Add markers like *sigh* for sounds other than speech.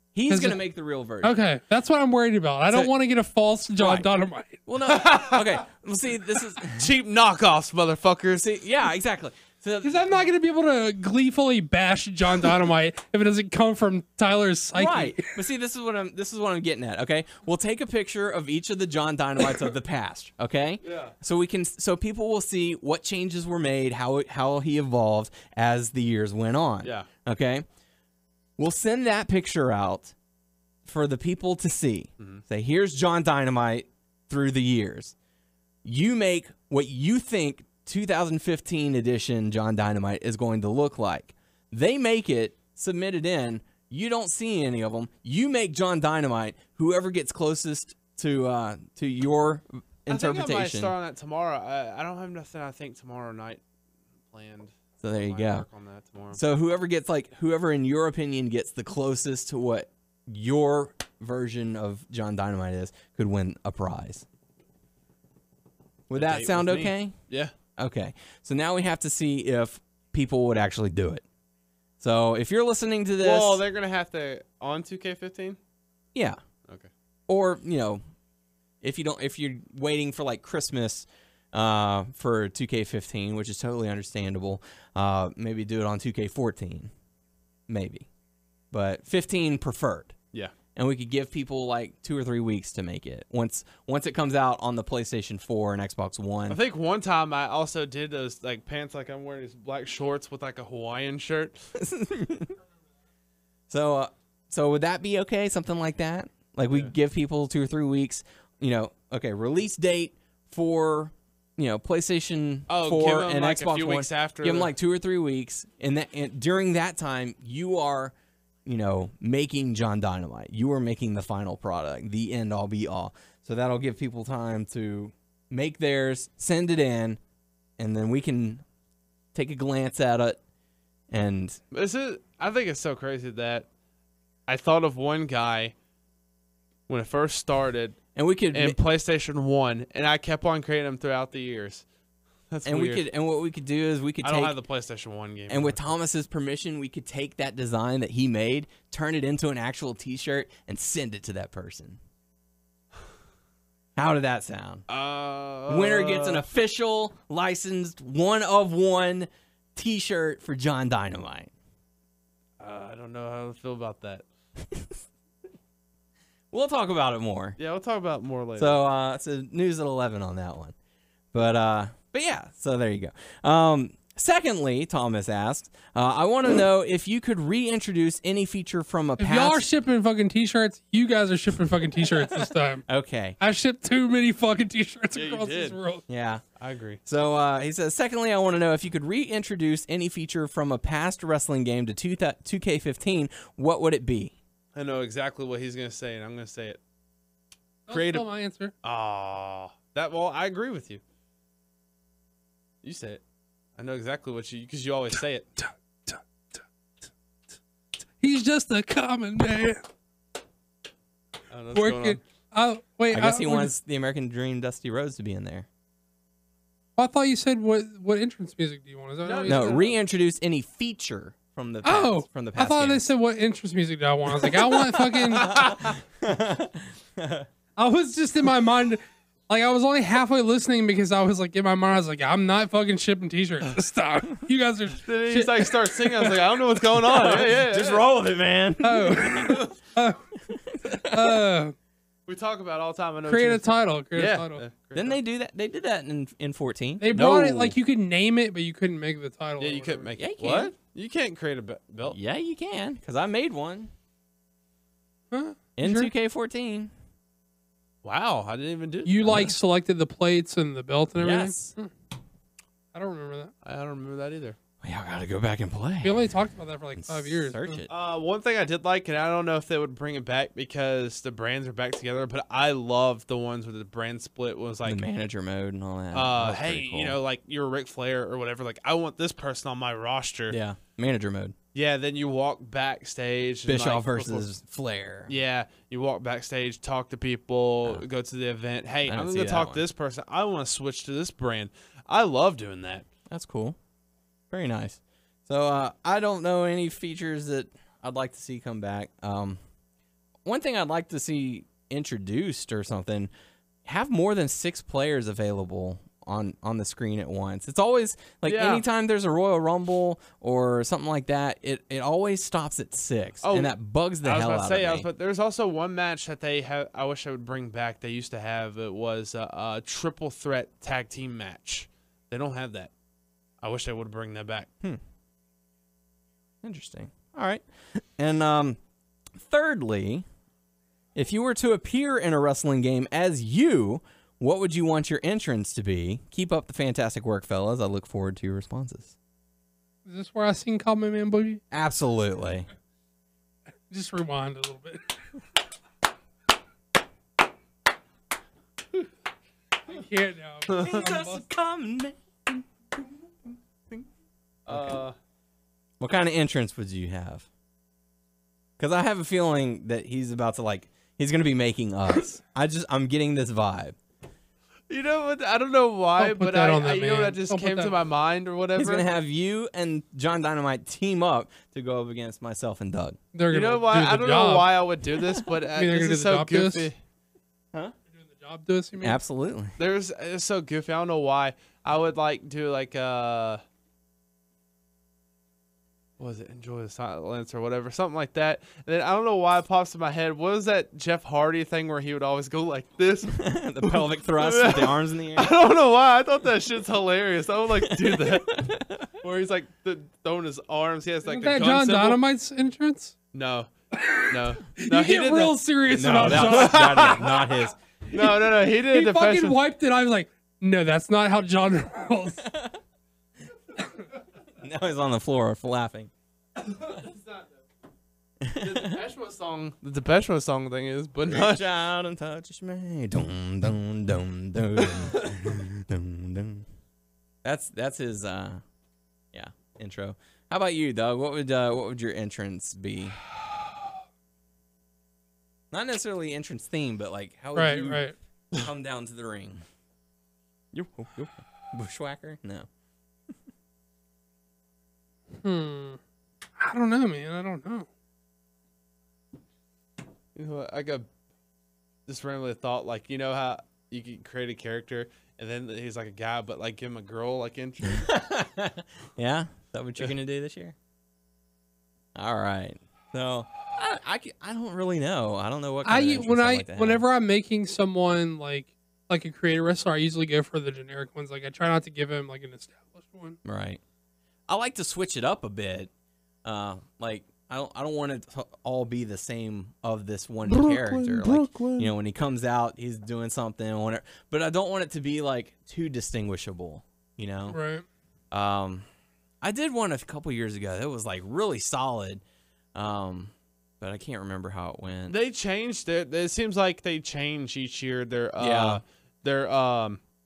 He's to it- make the real version. Okay, that's what I'm worried about. I don't want to get a false John Right. Dynamite. Well, no. Okay. Well, *laughs* see, this is *laughs* Cheap knockoffs, motherfuckers. see, yeah, exactly. So Because I'm not going to be able to gleefully bash John Dynamite *laughs* if it doesn't come from Tyler's psyche. Right. But see, this is what I'm this is what I'm getting at, okay? We'll take a picture of each of the John Dynamites of the past, okay? Yeah. So we can so people will see what changes were made, how it, how he evolved as the years went on. Yeah. Okay? We'll send that picture out for the people to see. Say, here's John Dynamite through the years. You make what you think 2015 edition John Dynamite is going to look like. They make it, submit it in. You don't see any of them. You make John Dynamite. Whoever gets closest to uh, to your interpretation. I think I might start on that tomorrow. I, I don't have nothing. I think tomorrow night planned. So there you go. Work on that tomorrow. So whoever gets like whoever in your opinion gets the closest to what your version of John Dynamite is could win a prize. Would A that sound with me. okay? yeah. Okay. So now we have to see if people would actually do it. So if you're listening to this, Well, they're gonna have to on 2K15. yeah. Okay. Or, you know, if you don't if you're waiting for like Christmas uh, for 2K15, which is totally understandable, uh, maybe do it on 2K14. Maybe. But 15 preferred. Yeah. and we could give people like two or three weeks to make it once once it comes out on the PlayStation 4 and Xbox One. I think one time I also did those like pants like I'm wearing these black shorts with like a Hawaiian shirt. *laughs* So uh, so would that be okay? Something like that? Like we give people two or three weeks you know, okay, release date for you know PlayStation Oh, 4 give 'em, and like, Xbox One. after give them like two or three weeks, and that and during that time you are, you know, making John Dynamite. You are making the final product, the end all be all. So that'll give people time to make theirs, send it in, and then we can take a glance at it. And This is. I think it's so crazy that I thought of one guy when it first started and we could in PlayStation One, and I kept on creating them throughout the years. *laughs* That's and weird. we could and what we could do is we could I take don't have the PlayStation One game. And with Thomas's permission, we could take that design that he made, turn it into an actual T-shirt, and send it to that person. How did that sound? uh, Winner gets an official, licensed, one of one T-shirt for John Dynamite. Uh, I don't know how to feel about that. *laughs* We'll talk about it more. Yeah, we'll talk about it more later. So, uh, so news at eleven on that one. But, uh, but yeah. So there you go. Um, secondly, Thomas asked, uh, I want to know if you could reintroduce any feature from a If past. y'all are shipping fucking t-shirts, you guys are shipping fucking t-shirts this time. *laughs* okay. I shipped too many fucking t-shirts Yeah, you across this did. world. Yeah. I agree. So uh, he says, secondly, I want to know if you could reintroduce any feature from a past wrestling game to 2 2K15, what would it be? I know exactly what he's gonna say, and I'm gonna say it. Don't Creative- my answer. Ah, that. Well, I agree with you. You say it. I know exactly what you because you always say it. He's just a common man I don't know what's going working. Oh wait, I guess he wants the American Dream Dusty Rhodes to be in there. I thought you said what what entrance music do you want? Is that No, what you No, said? reintroduce any feature from the past, Oh, from the I past. thought they said what interest music do I want? I was like, I want fucking. *laughs* I was just in my mind, like I was only halfway listening because I was like in my mind, I was like, I'm not fucking shipping t-shirts this time. *laughs* You guys are. *laughs* Then he's like start singing. I was like, I don't know what's going on. Yeah, yeah, Just yeah. roll with it, man. Oh. oh. Uh, We talk about it all the time. I know. create a title. Create Yeah. a title. yeah, create Didn't a- they do that? They did that in in 14. They brought it like you could name it, but you couldn't make the title. Yeah, you couldn't whatever. make Yeah, it. you can. What? You can't create a be- belt. Yeah, you can, because I made one Huh? in Sure. 2K14. Wow, I didn't even do. You that. like selected the plates and the belt and everything. Yes. Hmm. I don't remember that. I don't remember that either. Well, y'all gotta go back and play. We only talked about that for like five years. Search it. Uh, one thing I did like, and I don't know if they would bring it back because the brands are back together, but I loved the ones where the brand split was like, the manager mode and all that. That uh, was pretty hey, cool. you know, like you're Ric Flair or whatever. Like, I want this person on my roster. yeah, manager mode. Yeah, then you walk backstage. and, Bischoff like, before- versus Flair. Yeah, you walk backstage, talk to people, Oh. go to the event. Hey, I I'm didn't going see to that talk one. to this person. I want to switch to this brand. I love doing that. That's cool. Very nice. So uh, I don't know any features that I'd like to see come back. Um, one thing I'd like to see introduced or something, have more than six players available on on the screen at once. It's always like Yeah. anytime there's a Royal Rumble or something like that, it, it always stops at six, Oh, and that bugs the I was hell about to out say, I of was, me. but there's also one match that they have. I wish I would bring back. They used to have it was a, a triple threat tag team match. They don't have that. I wish they would bring that back. Hmm. Interesting. All right. *coughs* And um thirdly, if you were to appear in a wrestling game as you, what would you want your entrance to be? Keep up the fantastic work, fellas. I look forward to your responses. Is this where I sing seen Common Man Boogie? Absolutely. *laughs* Just rewind a little bit. *laughs* I can't now. *laughs* I'm bust- Come. Uh, What kind of entrance would you have? Cuz I have a feeling that he's about to like he's going to be making us. I just I'm getting this vibe. you know what? I don't know why, Don't put but that I, on that I you know man. that just Don't put came to my mind or whatever. He's going to have you and John Dynamite team up to go up against myself and Doug. They're you gonna know why? do I don't job. know why I would do this, but *laughs* uh, mean this gonna is do the so job to us? goofy. They're doing the job to us. You mean? Absolutely. There's it's so goofy. I don't know why. I would like do like uh what was it enjoy the silence or whatever something like that. And then I don't know why it pops in my head. What was that Jeff Hardy thing where he would always go like this? *laughs* the pelvic thrust with the *laughs* arms in the air I don't know why. I thought that shit's hilarious. I would like to do that. *laughs* where he's like the, throwing his arms. He has like Isn't a that gun John symbol. Dynamite's entrance? No, no, no. you he get real that. serious No, about that, John. that is not his. No, no, no. He did he the fucking wiped it. I was like, no, that's not how John rolls. *laughs* Now he's on the floor for laughing. *laughs* the Depeche Mode song. The Depeche Mode song thing is, but not. Reach out and touch me. Dum, dum, dum, dum, dum, dum. That's that's his uh yeah, intro. How about you, Doug? What would uh what would your entrance be? Not necessarily entrance theme, but like how would right, you right. come down to the ring? You bushwhacker? No. Hmm. I don't know, man. I don't know. You know what, I got just randomly thought like you know how you can create a character and then he's like a guy, but like give him a girl like *laughs* intro. yeah, is that what you're gonna do this year? All right. So I, I, I don't really know. I don't know what. Kind I of when I'd like to have. whenever I'm making someone like like a creator wrestler, I usually go for the generic ones. Like I try not to give him like an established one. Right. I like to switch it up a bit. Uh, like I don't I don't want it to all be the same of this one character. Like you know when he comes out, he's doing something. Whatever. But I don't want it to be like too distinguishable. You know. Right. Um, I did one a couple years ago. That was like really solid. Um, but I can't remember how it went. they changed it. It seems like they change each year. Their uh, Yeah. their um,